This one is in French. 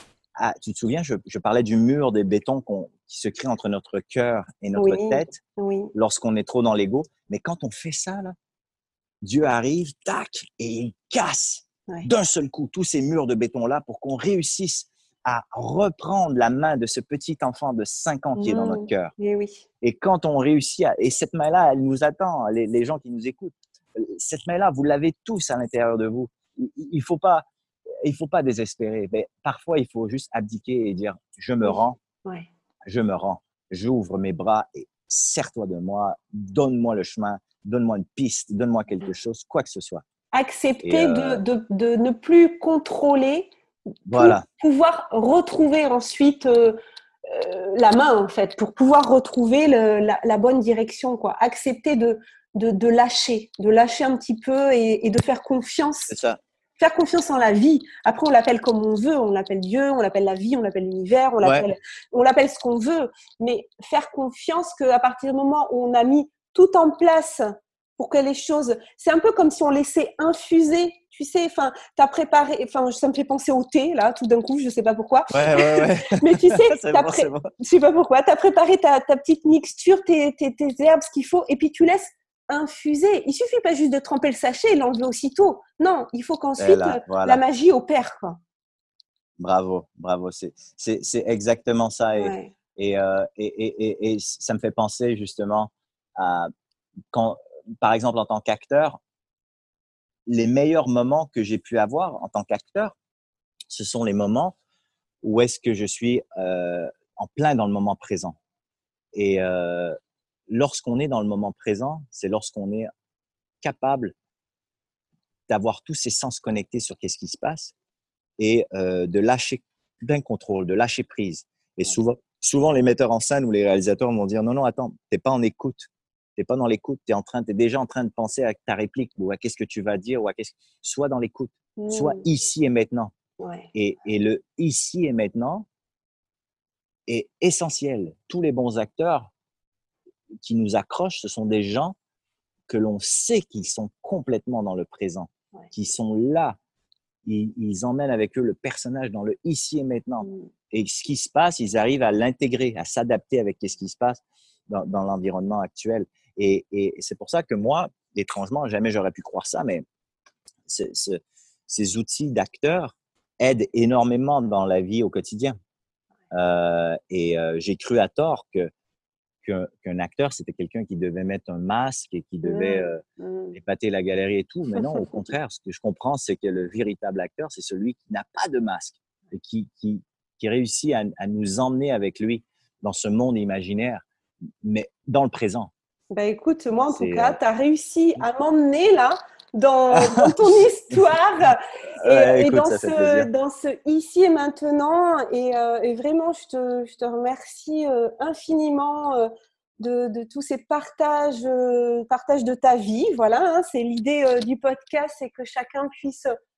à. Tu te souviens, je, parlais du mur des bétons qui se crée entre notre cœur et notre tête lorsqu'on est trop dans l'ego. Mais quand on fait ça, là, Dieu arrive, tac, et il casse d'un seul coup tous ces murs de béton-là pour qu'on réussisse à reprendre la main de ce petit enfant de 5 ans qui est dans notre mmh. cœur. Et, oui. et quand on réussit, à, et cette main-là, elle nous attend, les, gens qui nous écoutent, cette main-là, vous l'avez tous à l'intérieur de vous. Il ne faut pas, il faut pas désespérer. Mais parfois, il faut juste abdiquer et dire, je me rends, je me rends, j'ouvre mes bras et serre-toi de moi, donne-moi le chemin, donne-moi une piste, donne-moi quelque chose, quoi que ce soit. Accepter euh, de, de, ne plus contrôler, voilà. pour pouvoir retrouver ensuite euh, euh, la main, en fait, pour pouvoir retrouver la, bonne direction. Quoi. Accepter de, de, lâcher, de lâcher un petit peu et, de faire confiance. Ça. Faire confiance en la vie. Après, on l'appelle comme on veut, on l'appelle Dieu, on l'appelle la vie, on l'appelle l'univers, on l'appelle ce qu'on veut. Mais faire confiance qu'à partir du moment où on a mis tout en place pour que les choses. C'est un peu comme si on laissait infuser, tu sais, enfin, tu as préparé, enfin, ça me fait penser au thé, là, tout d'un coup, je sais pas pourquoi. Ouais, ouais, ouais. Mais tu sais, je sais pas pourquoi, tu as préparé ta, ta, petite mixture, tes, tes, tes herbes, ce qu'il faut, et puis tu laisses infuser. Il suffit pas juste de tremper le sachet et l'enlever aussitôt. Non, il faut qu'ensuite la magie opère. Quoi. Bravo, bravo. C'est exactement ça. Et, et, euh, et, et, ça me fait penser justement à quand, par exemple, en tant qu'acteur, les meilleurs moments que j'ai pu avoir en tant qu'acteur, ce sont les moments où est-ce que je suis euh, en plein dans le moment présent. Et euh, lorsqu'on est dans le moment présent, c'est lorsqu'on est capable d'avoir tous ses sens connectés sur qu'est-ce qui se passe et euh, de lâcher d'un contrôle, de lâcher prise. Et souvent, souvent, les metteurs en scène ou les réalisateurs vont dire non, non, attends, t'es pas en écoute n'es pas dans l'écoute, tu es, en train, es déjà en train de penser à ta réplique ou à qu'est-ce que tu vas dire ou à qu'est-ce Sois dans l'écoute, soit mmh. ici et maintenant. Et, et, le ici et maintenant est essentiel. Tous les bons acteurs qui nous accrochent, ce sont des gens que l'on sait qu'ils sont complètement dans le présent, qui sont là. Ils, emmènent avec eux le personnage dans le ici et maintenant. Mmh. Et ce qui se passe, ils arrivent à l'intégrer, à s'adapter avec ce qui se passe dans, dans l'environnement actuel. Et, c'est pour ça que moi, étrangement, jamais j'aurais pu croire ça, mais ces outils d'acteurs aident énormément dans la vie au quotidien. Euh, et euh, j'ai cru à tort que qu'un acteur, c'était quelqu'un qui devait mettre un masque et qui devait mmh, euh, mmh. épater la galerie et tout. Mais non, au contraire, ce que je comprends, c'est que le véritable acteur, c'est celui qui n'a pas de masque et qui, qui, qui réussit à, à, nous emmener avec lui dans ce monde imaginaire, mais dans le présent. Bah écoute, moi en tout cas, euh, tu as réussi à m'emmener là dans, ton histoire et, dans, ce, dans, ce, ici et maintenant. Et, euh, vraiment, je te, je te remercie euh, infiniment de, de, tous ces partages, partages de ta vie. Voilà, hein, c'est l'idée du podcast, c'est que chacun puisse